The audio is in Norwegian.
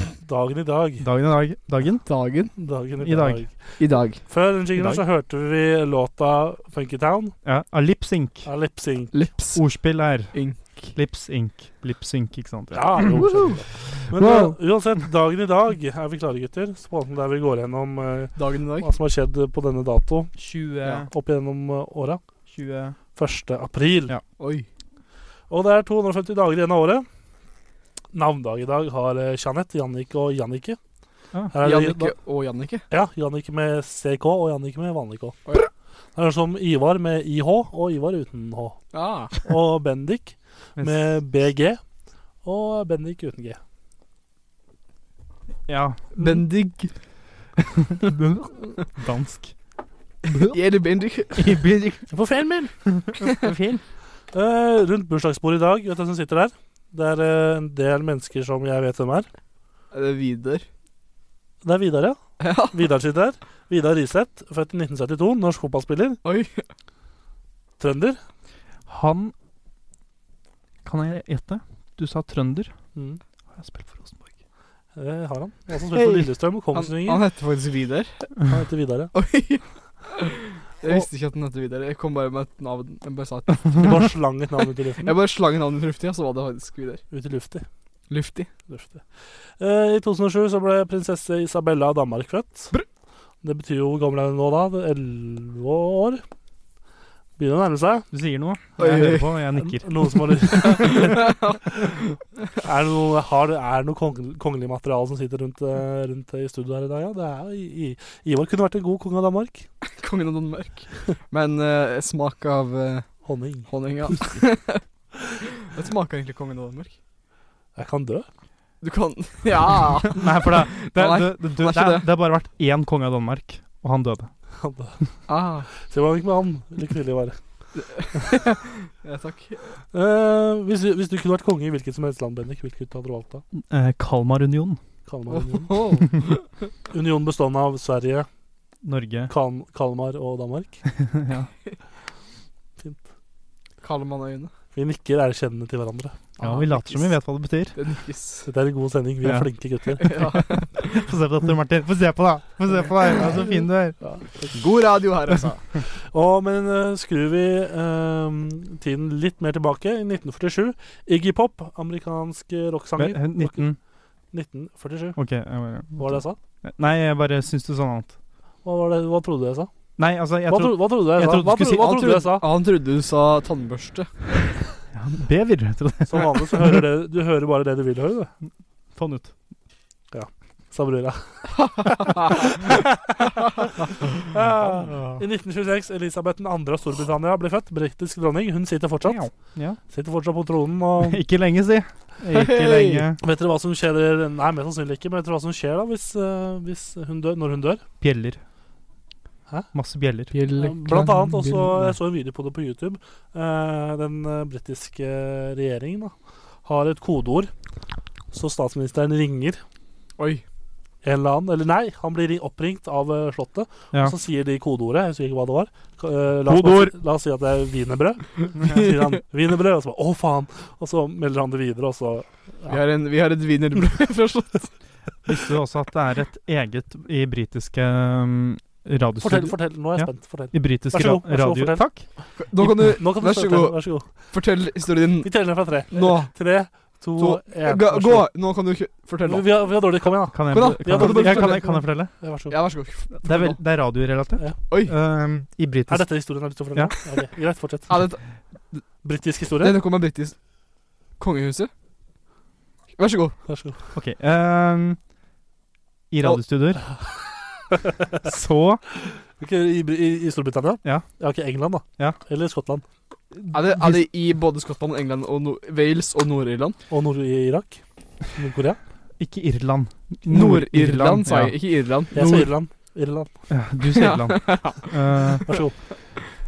Dagen i dag. Dagen i dag. Dagen. dagen. Dagen i, I dag. dag. I dag. Før den I jinglen dag. så hørte vi låta 'Funky Town' Ja. av Lipsync. av Lipsing. Lips. Ordspill er Ink. Lipsync. Lipsync, ikke sant? Ja, jo, skjønner jeg. Men Wow. uh, uansett, dagen i dag er vi klare, gutter. Spalten der vi går gjennom eh, Dagen i dag. hva som har skjedd på denne dato 20 opp gjennom eh, åra. 20 1. april. Ja. Oi. Og det er 250 dager igjen av året. Navndag i dag har eh, Jeanette, Jannik og Jannike. Ah, Her er det- Jannicke og Jannicke. Ja, Jannicke med CK og Jannicke med vanlig K. Oi. Det er som Ivar med IH og Ivar uten H. Ah. Og Bendik med BG og Bendik uten G. Ja. Bendig. Dansk. Eller Bendik. På ferien min! Eh, Fin. rundt bursdagsbordet i dag, vet du hvem som sitter der? Det er eh, en del mennesker som jeg vet hvem er. Er det Vidar? Det er Vidar, ja. Ja. Vidar sitter der. Vidar Riseth, født i 1972, norsk fotballspiller. Oi. Trønder. Han Kan jeg gjette? Du sa trønder. Mm. Har jeg spilt for Rosenborg? Det Mm. Eh, har han. Han som spilte på Hei. Lillestrøm og Han, Kongsvinger. han heter faktisk Vidar. Han heter Vidar, ja. Oi! Jeg visste ikke at han het Vidar. Jeg kom bare med et navn. Jeg bare, sa et. Du bare slang et navn ut i luften. jeg bare slang navnet i luftig, og så var det faktisk Vidar. Ut i lufti. Luftig. Lufti. Eh, I 2007 så ble prinsesse Isabella av Danmark født. Brr. Det betyr jo hvor gammel er hun nå, da? Elleve år? Begynner å nærme seg. Du sier noe. Oi, oi, Jeg oi. hører på, og jeg nikker. N- Noen som har lyst Er det noe, har, er det noe kong, kongelig materiale som sitter rundt, eh, rundt i studio her i dag? Ja, det er jo I, I, Ivar kunne vært en god konge av Danmark. Kongen av Danmark. Men eh, smak av eh, Honning. honning, ja. Hva smaker egentlig kongen av Danmark? Jeg kan dø. Du kan Ja! Nei, for det, det, Nei, det, det, det, han er ikke det, det. har bare vært én konge av Danmark, og han døde. Han dø. Ah, Se hvordan det gikk med han. Lykke til, Ivar. ja, takk. Eh, hvis, du- hvis du kunne vært konge i hvilket som helst land, Bendik, hvilket hadde du valgt da? Eh, Kalmarunionen. Kalmar Union. Åh. Union bestående av Sverige, Norge. kan Kalmar og Danmark. ja. Kaller man øyne. Vi nikker erkjennende til hverandre. ja, vi later som vi vet hva det betyr. Det nikkes. Dette er en god sending. Vi er Ja. flinke gutter. Ja. Få se på dette, Martin. Få se på deg! Få se på deg! Ja, så fin du er. God radio her, altså. Og, men eh, skrur vi eh, tiden litt mer tilbake, i 1947 Iggy Pop, amerikansk eh, rocksanger. Vel, 19 1947. OK. jeg bare- Hva var det jeg sa? Nei, jeg bare syns du sa noe annet. Hva, var det, hva trodde du jeg sa? Nei, altså, jeg Hva, tror tro, hva trodde jeg, jeg sa? trodde du Hva, skulle tro, si- hva trodde jeg sa? Han trodde du sa tannbørste. ja, Bever, trodde jeg. Som vanlig så hører det, du hører bare det du vil høre, du. Få den ut. Sa brura. I 1926 Elisabeth 2. av Storbritannia ble født. Britisk dronning. Hun sitter fortsatt Ja. Sitter fortsatt på tronen. Og Ikke lenge, si. Ikke Hei. lenge. vet dere hva som skjer Nei, mest sannsynlig ikke. Men vet dere hva som skjer da hvis, eh, hvis hun dør, når hun dør? Bjeller. Hæ? Masse bjeller. Ja, Blant annet også, jeg så en video på det på YouTube. Eh, den eh, britiske regjeringen da, har et kodeord. Så statsministeren ringer Oi. en eller annen Eller nei, han blir ring- oppringt av eh, Slottet. Ja. Og så sier de kodeordet. Jeg husker ikke hva det var. Ka- eh, la, oss bare, si- la oss si at det er wienerbrød. Så sier han wienerbrød, og så bare å faen. Og så melder han det videre, og så Vi har, en, vi har et wienerbrød fra Slott. Visste du også at det er et eget i britiske um, Fortell, radiostudio fortell. Nå er jeg Ja. spent. Fortell. I britiske Vær så god, ra- vær så god, radio... fortell. Takk. Nå kan du Nå kan du Vær så starte. god. Vær så god. fortelle historien Vi teller ned fra tre. nå. Tre, to, To. én. Gå, Vær så gå. god. Nå kan du ikke- fortelle. Vi har, vi har dårlig. Kom igjen, da. Kan jeg, Kom da, ja, kan du kan, jeg, bare jeg, kan, fortelle? jeg, kan jeg fortelle? Ja, Vær så god. Ja, vær så god. Det er, vel, det er radiorelatert. Oi. Um, I Er britisk dette historien jeg har lyst til å fortelle? Ja. ok, greit, fortsett. Ja, det, Britisk det historie? er noe med britisk Kongehuset. Vær så god. Vær så god. Ok. Um, I radiostudioer så Ok, i, i, I Storbritannia? Ja. Ja, ok, England, da. Ja. Eller Skottland. Er det, er det i både Skottland, England, og Nor Wales og Nord-Irland? Og Nord-Irak? Nord-Korea? Ikke Irland. Nord-Irland, sa jeg. ja. Ikke Irland. Jeg sa Irland. Irland. Ja, Du sier Irland. Uh, Vær så god.